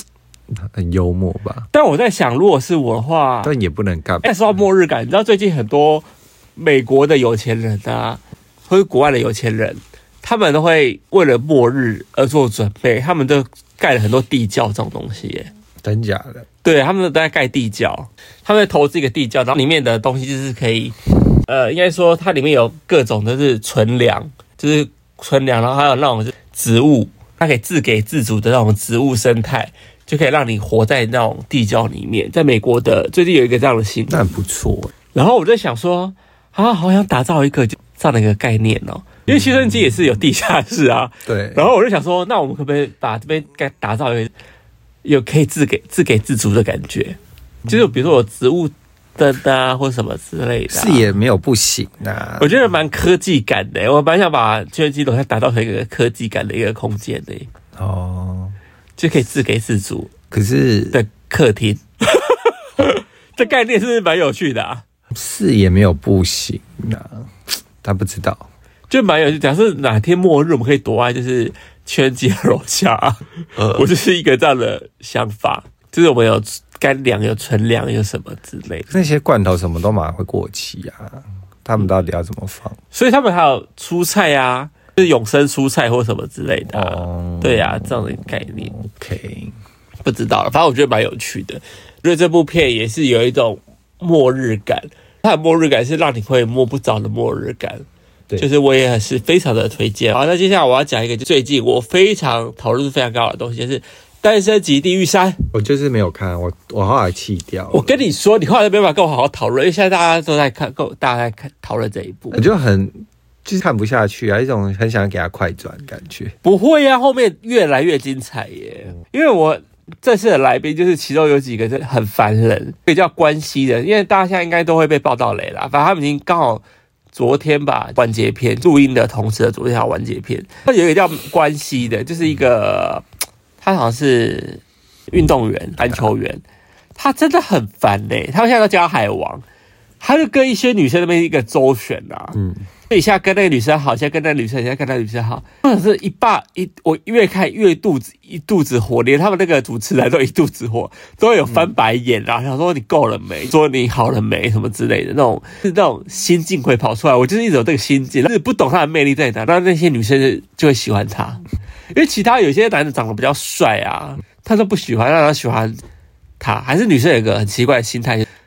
很幽默吧，但我在想，如果是我的话，但也不能干嘛。啊哎，说到末日感，你知道最近很多美国的有钱人啊，或是国外的有钱人，他们都会为了末日而做准备，他们都盖了很多地窖这种东西耶。真假的？对，他们都在盖地窖，他们在投资一个地窖，然后里面的东西就是可以，呃，应该说它里面有各种就是存粮，就是存粮，然后还有那种就是植物，它可以自给自足的那种植物生态，就可以让你活在那种地窖里面。在美国的最近有一个这样的新闻那，很不错欸，然后我就想说，啊，好想打造一个就这样的一个概念哦，因为吸尘机也是有地下室啊。对然后我就想说，那我们可不可以把这边该打造一个有可以自给自给自足的感觉？就是比如说有植物灯啊，或什么之类的、啊。是，也没有不行啊我。觉得蛮科技感的、欸我蛮想把吸尘机楼下打造成一个科技感的一个空间的、哦，就可以自给自足可是的客厅。这概念是不是蛮有趣的啊？是也没有不行啊，他不知道。就蛮有趣。假设哪天末日，我们可以躲在就是圈街楼下、我就是一个这样的想法，就是我们有干粮、有存粮、有什么之类的。那些罐头什么都马上会过期啊，他们到底要怎么放？所以他们还有蔬菜啊，就是永生蔬菜或什么之类的、啊。哦对啊，这样的概念，OK，不知道了，反正我觉得蛮有趣的。因为这部片也是有一种末日感，它的末日感是让你会摸不着的末日感。对就是我也是非常的推荐。好，那接下来我要讲一个就最近我非常讨论度非常高的东西，就是《单身级地狱三》。我就是没有看，我我后来弃掉了。我跟你说，你后来没办法跟我好好讨论，因为现在大家都在看，跟我大家在看讨论这一部我。就很就是看不下去啊，一种很想给他快转的感觉。不会呀、后面越来越精彩耶！因为我这次的来宾就是其中有几个是很烦人，比较关系人，因为大家现在应该都会被报道雷啦。反正他们已经刚好昨天吧完结篇录音的同时的昨天还完结篇，那有一个叫关系的，就是一个他好像是运动员、篮球员，他真的很烦嘞、他们现在都叫他海王，他就跟一些女生那边一个周旋啊，嗯，所以一下跟那个女生好，一下跟那个女生，一下跟那个女生好，或者是一霸一，我越看越肚子一肚子火，连他们那个主持人都一肚子火，都有翻白眼啊，想说你够了没，说你好了没，什么之类的那种，是那种心境会跑出来。我就是一直有这个心境，但是不懂他的魅力在哪，那那些女生就会喜欢他，因为其他有些男的长得比较帅啊，他都不喜欢，让他喜欢他，还是女生有一个很奇怪的心态，